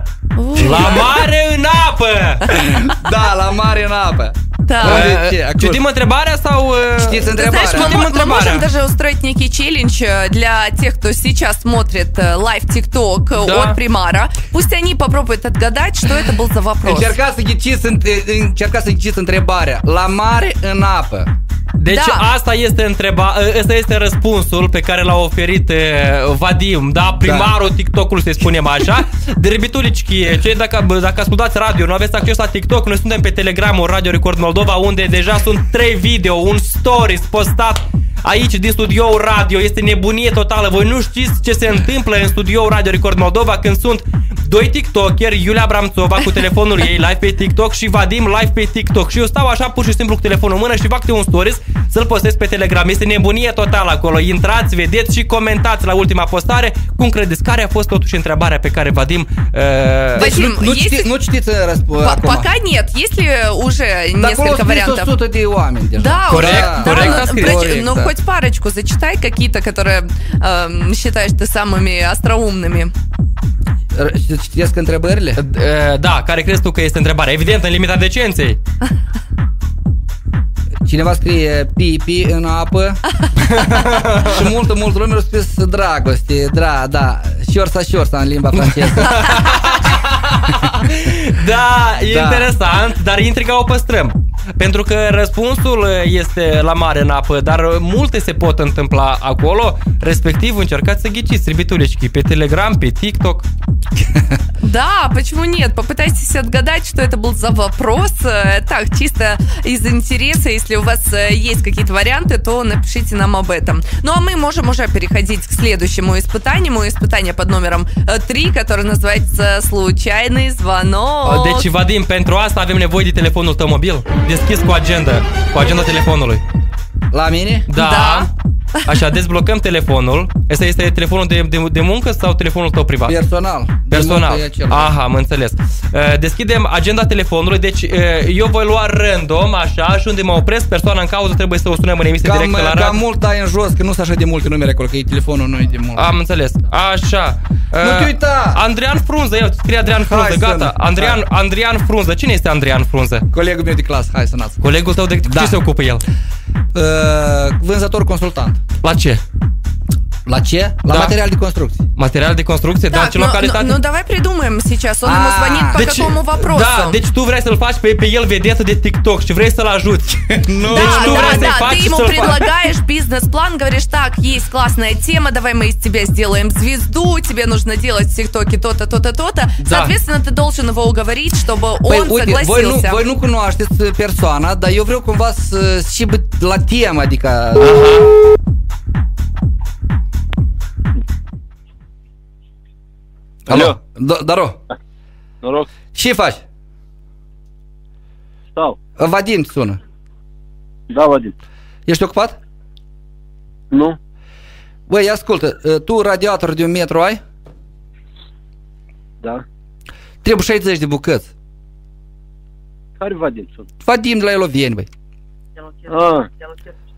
La mare în apă! Da, la mare în apă. Да. Uh, sau... uh, Știți Ты întrebarea? знаешь, мы, можем даже устроить некий челлендж э, для тех, кто сейчас смотрит э, лайв ТикТок э, Да. от Примара. Пусть они попробуют отгадать, что это был за вопрос. Încercați să ghiciți, înt- încercați să ghiciți întrebarea. La mare în apă. Deci Da. asta este întreba, ăsta este răspunsul pe care l-a oferit uh, Vadim, da, primarul TikTok-ului, să spunem așa. Derbitulici, cei dacă, bă, dacă ascultați radio, nu aveți acces la TikTok, noi suntem pe Telegramul Radio Record Moldova, unde deja sunt trei video, un stories postat aici din studioul radio. Este nebunie totală. Voi nu știți ce se întâmplă în studioul Radio Record Moldova când sunt doi TikToker, Iulia Bramțova cu telefonul ei live pe TikTok și Vadim live pe TikTok. Și eu stau așa pur și simplu cu telefonul în mână și fac un stories să-l postez pe Telegram. Este nebunie totală acolo. Intrați, vedeți și comentați la ultima postare cum credeți care a fost totuși întrebarea pe care Vadim... Uh... Vadim, nu, nu, este... чти, ну чтите по, Пока нет, есть ли уже несколько вариантов? Так, вот 100 de oameni deja. Да, corect, да, corect, да, но, но хоть парочку зачитай какие-то, которые э, считаешь ты самыми остроумными. Citesc întrebările? Da, care crezi tu că este întrebarea? Evident, în limita decenței. Cineva scrie pipi în apă și multă, multă lume a scris dragoste, dra, da, șorsa, șorsa în limba franceză. Da, e Da. interesant, dar intriga o păstrăm. Pentru că răspunsul este la mare în apă, dar multe se pot întâmpla acolo, respectiv încercați să ghiciți ребятулечки pe Telegram, pe TikTok. Да, почему нет? Попытайтесь отгадать, что это был за вопрос. Э, Так, чисто из интереса, если у вас э, есть какие-то варианты, то напишите нам об этом. Ну а мы можем уже переходить к следующему испытанию. Испытание под номером 3, которое называется Denis, Vano. Uh, deci, Vadim, pentru asta avem nevoie de telefonul tău mobil. Deschis cu agenda, cu agenda telefonului. La mine? Da. da. Așa, dezblocăm telefonul. Ăsta este telefonul de, de, de muncă sau telefonul tău privat? Personal. De Personal. muncă e acela. Aha, am înțeles. Uh, Deschidem agenda telefonului, deci uh, eu voi lua random, așa, și unde mă opresc, persoana în cauză trebuie să o sunăm în emisie Cam, directă la cam radio. mult ai în jos, că nu sunt așa de multe numere acolo, că e telefonul nu e de mult. Am înțeles. Așa. Uh, Nu te uita! Andrian Frunză, eu scrie Adrian Frunză, Hai, gata. sună. Andrian, Andrian Frunză. Cine este Andrian Frunză? Colegul meu de clasă, hai sunați. Colegul tău de Da. ce se ocupă el? Uh, vânzător consultant. La ce? La ce? La да. материал de конструкции. Материал de construcție, da, dar ce localitate? Nu, давай придумаем сейчас, он ему звонит по deci, какому вопросу. Da, deci tu vrei să-l faci pe, pe el vedetă de TikTok și vrei să-l ajuți. ну, да, deci tu да, vrei да, ты ему предлагаешь бизнес-план, говоришь, так, есть классная тема, давай мы из тебя сделаем звезду, тебе нужно делать в ТикТоке то-то, то-то, то-то. Da. Соответственно, ты должен его уговорить, чтобы păi, он uite, согласился. Voi nu, voi nu cunoașteți persoana, dar eu vreau cumva să și la temă, adică... Aha. Alo. Da- Daro, Noroc, ce faci? stau. Vadim te sună. Da, Vadim. Ești ocupat? Nu? Băi, ascultă, tu radiator de un metru ai? Da. Trebuie 60 de bucăți. Care Vadim sunt? Vadim de la Eloveni, băi. Ah.